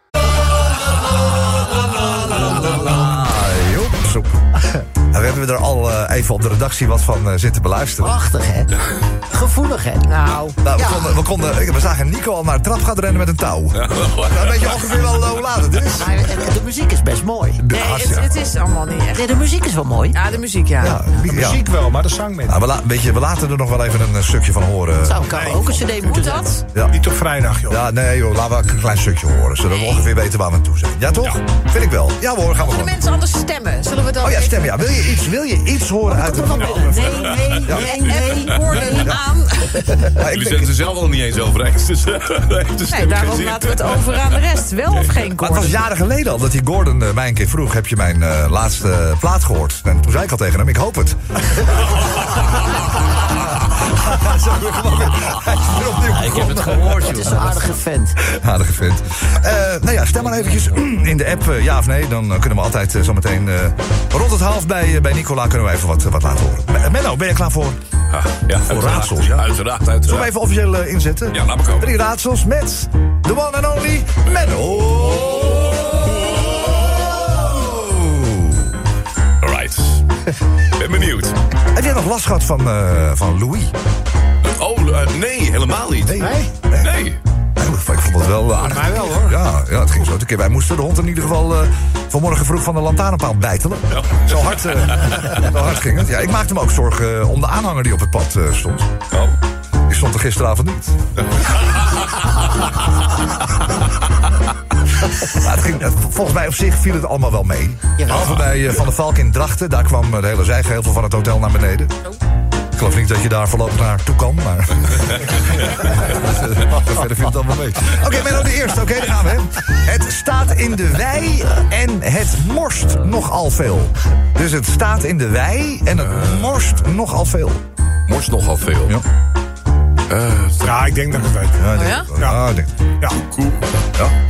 Ah, joh, zoek. Nou, we hebben er al eh, even op de redactie wat van eh, zitten beluisteren. Prachtig, hè? Gevoelig, hè? Nou, Nou, we, Ah, ja. konden, we, konden, we zagen Nico al naar de trap gaan rennen met een touw. Dan weet je ongeveer wel eh, hoe laat het is. Maar, eh, de muziek is best mooi. Nee, het, Hartstikke. het is allemaal niet echt. Nee, de muziek is wel mooi. Ja, de muziek, ja. Ja, De ja. muziek wel, maar de zang met. Nou, we, la- weet je, we laten er nog wel even een eh, stukje van horen. Zou ik Nou, ook een cd moeten Moet zetten. dat? Niet op vrijdag, joh. Ja, nee joh, laten we een klein stukje horen. Zodat we ongeveer weten waar we aan toe zijn. Ja toch? Vind ik wel. Ja hoor, gaan we De gewoon. mensen anders stemmen. Zullen we dat Oh ja, even- stem ja. Wil je iets, wil je iets horen uit de... Nee, nee, nee, nee. Woorden aan. Ja, ik Jullie denk- zijn er zelf al niet eens over eens. Dus, eh, daar heeft de stem Nee, geen daarom zin. laten we het over aan de rest. Wel of geen Maar het was koord? jaren geleden al dat die Gordon eh, mij een keer vroeg... heb je mijn eh, laatste plaat gehoord? En toen zei ik al tegen hem, ik hoop het. Zo, gewoon weer- hij is weer opnieuw begonnen. Het is een aardige vent. Aardige vent. Eh, nou ja, stem maar eventjes in de app, eh, ja of nee. Dan eh, kunnen we altijd eh, zometeen eh, rond het half bij, eh, bij Nicola... kunnen we even wat, eh, wat laten horen. Me- Menno, ben je klaar voor? Ah, ja, uiteraard. raadsels, ja. Uiteraard, Zullen we uiteraard. even officieel eh, inzetten? Ja, laat maar komen. Drie raadsels met de one and only Menno. Oh. Alright. ben benieuwd. Heb jij nog last gehad van, eh, van Louis? Oh, eh, nee, helemaal niet. Nee? Nee. Nee. Nee, Ik vond het wel eh, aardig. Mij wel, hoor. Ja, ja, het ging zo. Keer. Wij moesten de hond in ieder geval eh, vanmorgen vroeg van de lantaarnpaal bijtelen. Zo, hard, eh, zo hard ging het. Ja, ik maakte me ook zorgen eh, om de aanhanger die op het pad eh, stond. Oh. Die stond er gisteravond niet. Maar het ging, het- volgens mij op zich viel het allemaal wel mee. Jawel. Behalve bij eh, Van der Valk in Drachten. Daar kwam eh, de hele zijgevel van het hotel naar beneden. Oh. Ik geloof niet dat je daar voorlopig naartoe kan, maar... Verder viel het allemaal mee. Oké, Menno, de eerste. Oké, daar gaan we. hè. Het staat in de wei en het morst nogal veel. Dus het staat in de wei en Eh. het morst nogal veel. Morst nogal veel. Ja. Eh, Ja, ik denk dat ik het weet. Ja, ik Oh denk ja? het wel. Ja, Ah, ik denk het wel. Ja. koe. Ja.